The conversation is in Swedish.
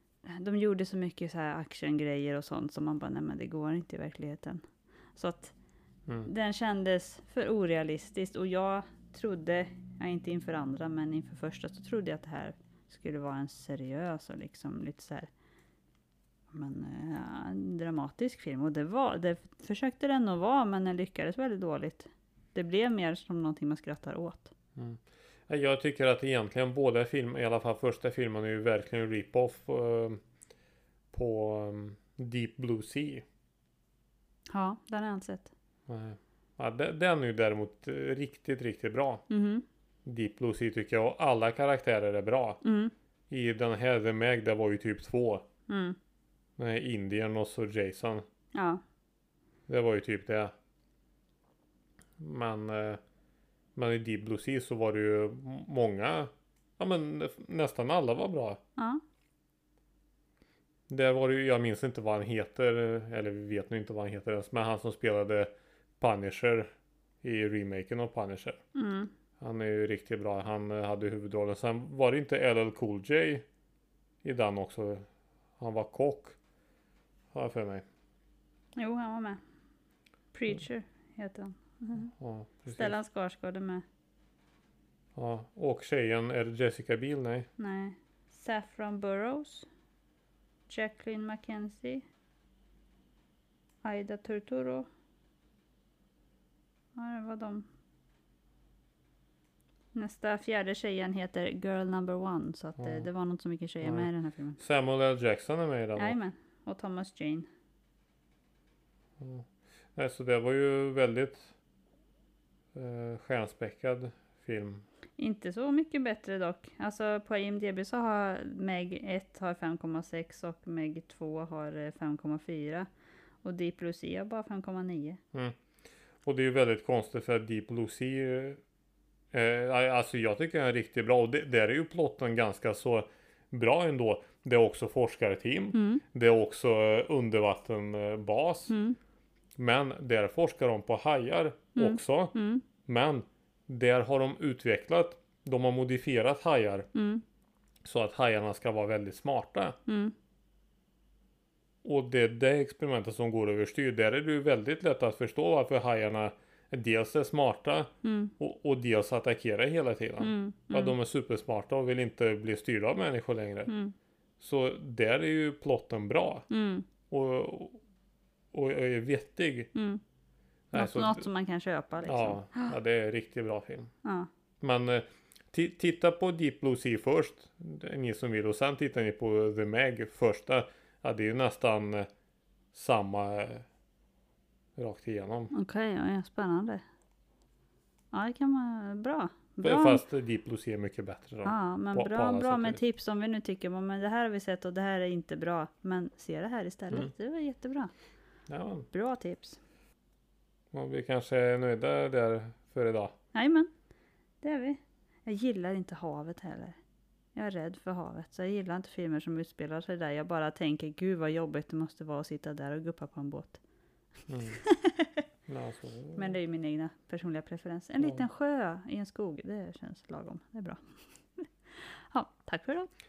de gjorde så mycket så här actiongrejer och sånt som man bara, nej men det går inte i verkligheten. Så att Mm. den kändes för orealistiskt och jag trodde, ja, inte inför andra men inför första så trodde jag att det här skulle vara en seriös och liksom lite så här men, ja, en dramatisk film och det var, det försökte den nog vara men den lyckades väldigt dåligt. Det blev mer som någonting man skrattar åt. Jag tycker att egentligen båda filmerna, i alla fall första filmen, är ju verkligen rip-off eh, på eh, Deep Blue Sea. Ja, den har jag inte sett. Nej. Ja, de- den är ju däremot eh, riktigt, riktigt bra. Mhm. Deep Blue Sea tycker jag och alla karaktärer är bra. Mm. I den här The Meg, det var ju typ två. Mm. Den här Indien och så Jason. Ja. Det var ju typ det. Men, eh, men i Deep Blue Sea så var det ju m- många, ja men nästan alla var bra. ja. Där var det ju, jag minns inte vad han heter, eller vi vet nu inte vad han heter ens, men han som spelade Punisher i remaken av Punisher. Mm. Han är ju riktigt bra. Han eh, hade huvudrollen. Sen var det inte LL Cool J i den också. Han var kock. Har jag för mig. Jo, han var med. Preacher heter han. Ja, precis. Stellan Skarsgård är med. Ja. Och tjejen, är det Jessica Biel? Nej. Nej. Saffron Burrows. Jacqueline Mackenzie. Aida Turturro. Ja, det var de. Nästa fjärde tjejen heter Girl Number One, så att eh, Ja. det var inte så mycket tjejer Nej. med i den här filmen. Samuel L. Jackson är med i den. också. Jajamän. Och Thomas Jane. Nej, så det var ju väldigt eh, stjärnspäckad film. Inte så mycket bättre dock. Alltså på IMDB så har Meg 1 har 5,6 och Meg 2 har eh, 5,4. Och Deep Blue Sea har bara 5,9. Och det är ju väldigt konstigt för att Deep Blue Sea eh, eh, Alltså jag tycker den är riktigt bra och det, där är ju plotten ganska så bra ändå. Det är också forskarteam. Mm. Det är också eh, undervattenbas. Mm. Men där forskar de på hajar Mm. också. Mm. Men där har de utvecklat, de har modifierat hajar Mm. så att hajarna ska vara väldigt smarta. Mm. Och det är det experimentet som går överstyr. Där är det ju väldigt lätt att förstå varför hajarna dels är smarta Mm. och, och dels attackerar hela tiden. Mm. Att de är supersmarta och vill inte bli styrda av människor längre. Mm. Så där är ju plotten bra Mm. och, och är vettig. Mm. Nej, Något, så- något som man kan köpa liksom. Ja, ja, det är en riktigt bra film. Ja. Men eh, ti- titta på Deep Blue Sea först, det är ni som vill. Och sen tittar ni på The Meg första. Ja, det är ju nästan eh, samma eh, rakt igenom. Okej, ja, spännande. Ja, det kan vara bra. bra. Fast Deep Blue Sea är mycket bättre då. ja, men på- på bra, alla sätt bra och med vis. tips om vi nu tycker men det här har vi sett och det här är inte bra. Men se det här istället. Mm. Det var jättebra. Ja, Bra tips. men vi kanske är nöjda där för idag. Jajamän, det är vi. Jag gillar inte havet heller. Jag är rädd för havet, så jag gillar inte filmer som utspelar sig där. Jag bara tänker, gud vad jobbigt det måste vara att sitta där och guppa på en båt. Mm. Ja, så. Men det är ju min egna personliga preferens. En Ja. liten sjö i en skog, det känns lagom. Det är bra. ja, tack för idag.